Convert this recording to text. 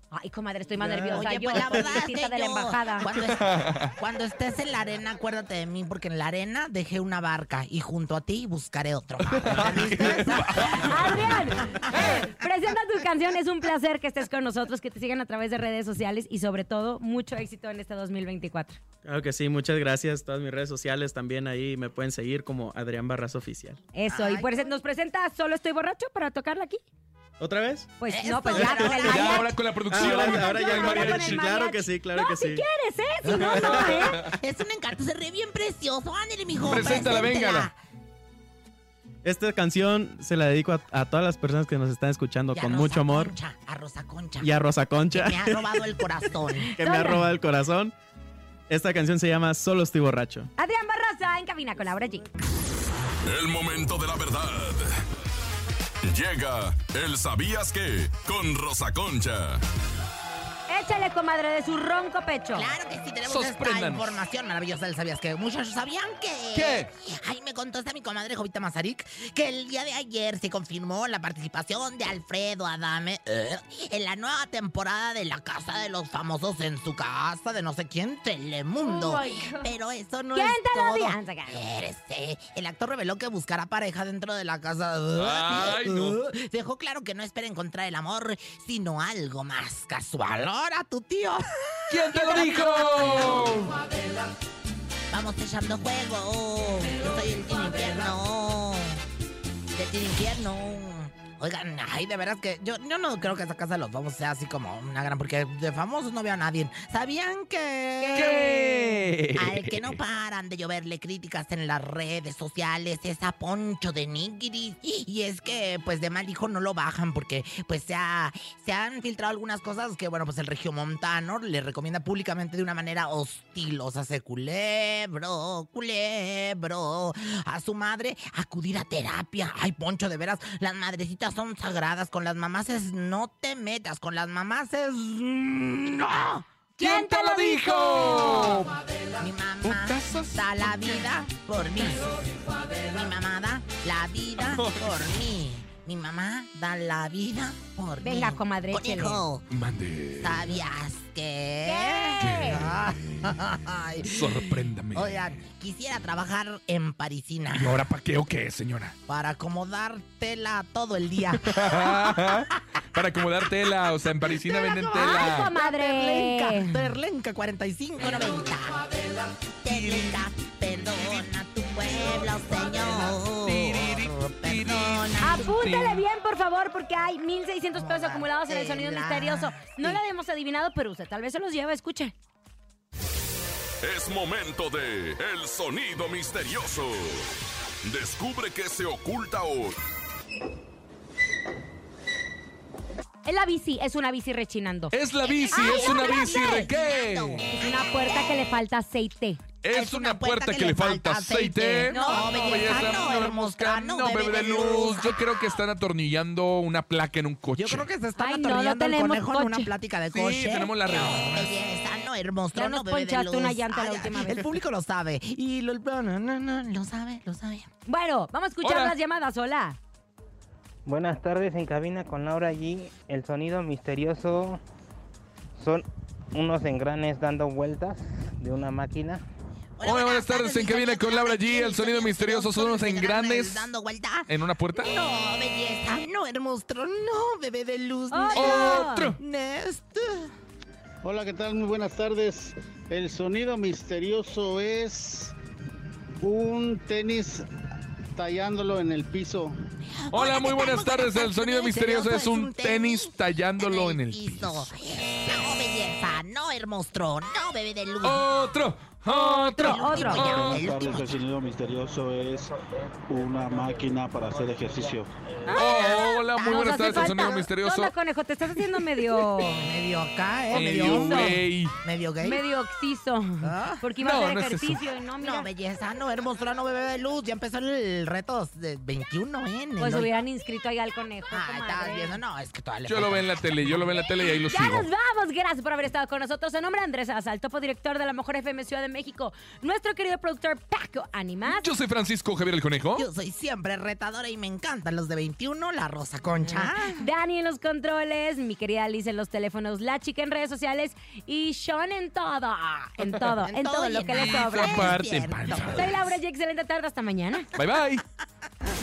Ay, comadre, estoy más Ya. nerviosa. Oye, yo pues la verdad es que visita de la yo- embajada. cuando, es- cuando estés en la arena, acuérdate de mí, porque en la arena dejé una barca y junto a ti buscaré otro. Adrián, eh, presenta tu canción. Es un placer que estés con nosotros, que te sigan a través de redes sociales y sobre todo mucho éxito en este 2024. Claro que sí, muchas gracias. Todas mis redes sociales también ahí me pueden seguir como Adrián Barraza Oficial. Eso, y pues nos presenta Solo estoy borracho para tocarla aquí. ¿Otra vez? Pues Eh, no, pues ya con el Ya, mariachi. ahora con la producción. Ah, ahora, ahora ahora ya el con el mariachi. Claro que sí, claro que sí. ¿Quieres, eh? Si no, no, eh. Es un encanto, se re bien precioso. Ándale, mijo. Preséntala, véngala. Esta canción se la dedico a, a todas las personas que nos están escuchando Y a con Rosa mucho amor. Concha, a Rosa Concha. Y a Rosa Concha, Que me ha robado el corazón. que me ha Sola. robado el corazón. Esta canción se llama Solo estoy borracho. Adrián Barraza en cabina con Laura G. El momento de la verdad. Llega el sabías que con Rosa Concha. Échale, comadre, de su ronco pecho. Claro que sí, tenemos esta Sorpréndanos. información maravillosa del Sabías que. Muchachos, ¿sabían que? ¿Qué? Ay, me contó esta mi comadre Jovita Mazarik que el día de ayer se confirmó la participación de Alfredo Adame eh, en la nueva temporada de La Casa de los Famosos en su casa de no sé quién, Telemundo. Oh, my God. Pero eso no ¿Quién es te lo todo. dio? Ah, saca. Espérese. El actor reveló que buscará pareja dentro de la casa. Ay, no. Dejó claro que no espera encontrar el amor, sino algo más casual. Ahora tu tío. ¿Quién te lo dijo? Vamos echando juego. Yo soy el Team Infierno. Del Team Infierno. Oigan, ay, de veras que yo, yo no creo que esta casa de los famosos sea así como una gran, porque de famosos no veo a nadie. ¿Sabían que? Al que no paran de lloverle críticas en las redes sociales es a Poncho de Nigris. Y es que, pues, de mal hijo no lo bajan porque, pues, se, ha- se han filtrado algunas cosas que, bueno, pues el regiomontano le recomienda públicamente de una manera hostil. O sea, se culebro, culebro. A su madre acudir a terapia. Ay, Poncho, de veras, las madrecitas son sagradas. Con las mamaces no te metas. Con las mamaces. ¡No! ¿Quién te lo dijo? Mi mamá da la vida por mí. Mi mamá da la vida por mí. Mi mamá da la vida por mí. Venga, comadre, échele. Conejo, Mande. ¿sabías que? ¿Qué? Ay. Sorpréndame. Oigan, quisiera trabajar en Parisina ¿Y ahora para qué o qué, señora? para acomodártela todo el día. para acomodar tela. O sea, en Parisina venden Ay, tela. Terlenca, comadre. Terlenca 4590. Terlenca, perdona tu pueblo, señor. Perdona. Apúntale bien, por favor, porque hay 1,600 pesos acumulados en el sonido Tela. misterioso. No Sí. la habíamos adivinado, pero usted tal vez se los lleva, escuche. Es momento de El sonido misterioso. Descubre qué se oculta hoy. Es la bici, es una bici rechinando. Es la bici, Ay, es una hombre, bici hombre. de qué. Es una puerta que le falta aceite. Es una puerta que le falta aceite. ah, No, belleza, no, hermosca, no, no, bebe de luz. Yo creo que están atornillando una placa en un coche. Yo creo que se están Ay, no, atornillando el no tenemos conejo en una coche. plática de Sí, coche. tenemos la No, regadera. belleza, no, hermoso, Ya no, nos bebé de ponchaste luz. una llanta la Ay, última vez. El público lo sabe. Y lo, no, no, no, lo sabe, lo sabe. Bueno, vamos a escuchar Hola. las llamadas, hola. Buenas tardes en cabina con Laura G. El sonido misterioso son unos engranes dando vueltas de una máquina. Hola, buenas tardes, en cabina bienvenidos con Laura a G, el sonido misterioso, son unos engranes engranes. Dando vuelta. ¿En una puerta? Ah. No, belleza, no, hermoso, no, bebé de luz. no. Hola. Otro. Nest. Hola, ¿qué tal? Muy buenas tardes. El sonido misterioso es un tenis tallándolo en el piso. Hola, muy ¿qué tal? buenas tardes. El sonido misterioso es pues un tenis tallándolo en el piso. No, belleza, no, hermoso, no, bebé de luz. otro. Otro, otro. Buenas tardes, el sonido misterioso es una máquina para hacer ejercicio. Hola, muy buenas tardes, el sonido misterioso. Hola, conejo, te estás haciendo medio. medio acá, ¿eh? Medio Medio ondo. gay. Medio gay. medio oxiso. Porque iba No, a hacer no es eso. ejercicio y no, mira. ¿Ah? No, belleza, no, hermosura, no, bebé de luz. Ya empezó el reto de 21, ¿eh? Pues No- Ah, hubieran inscrito ahí al conejo. comadre. No, es que todavía Yo lo veo en la tele, yo lo veo en la tele y ahí lo Ya sigo. nos vamos. Gracias por haber estado con nosotros. En nombre de Andrés Azal, topo director de la Mejor FM Ciudad de México, nuestro querido productor Paco Animas. Yo soy Francisco Javier el Conejo. Yo soy siempre retadora y me encantan los de 21, la Rosa Concha. Ah, Dani en los controles, mi querida Liz en los teléfonos, la chica en redes sociales y Sean en todo. En todo, en, todo, lo que le sobra. Esa parte, panza. Soy Laura G. Excelente tarde. Hasta mañana. Bye bye.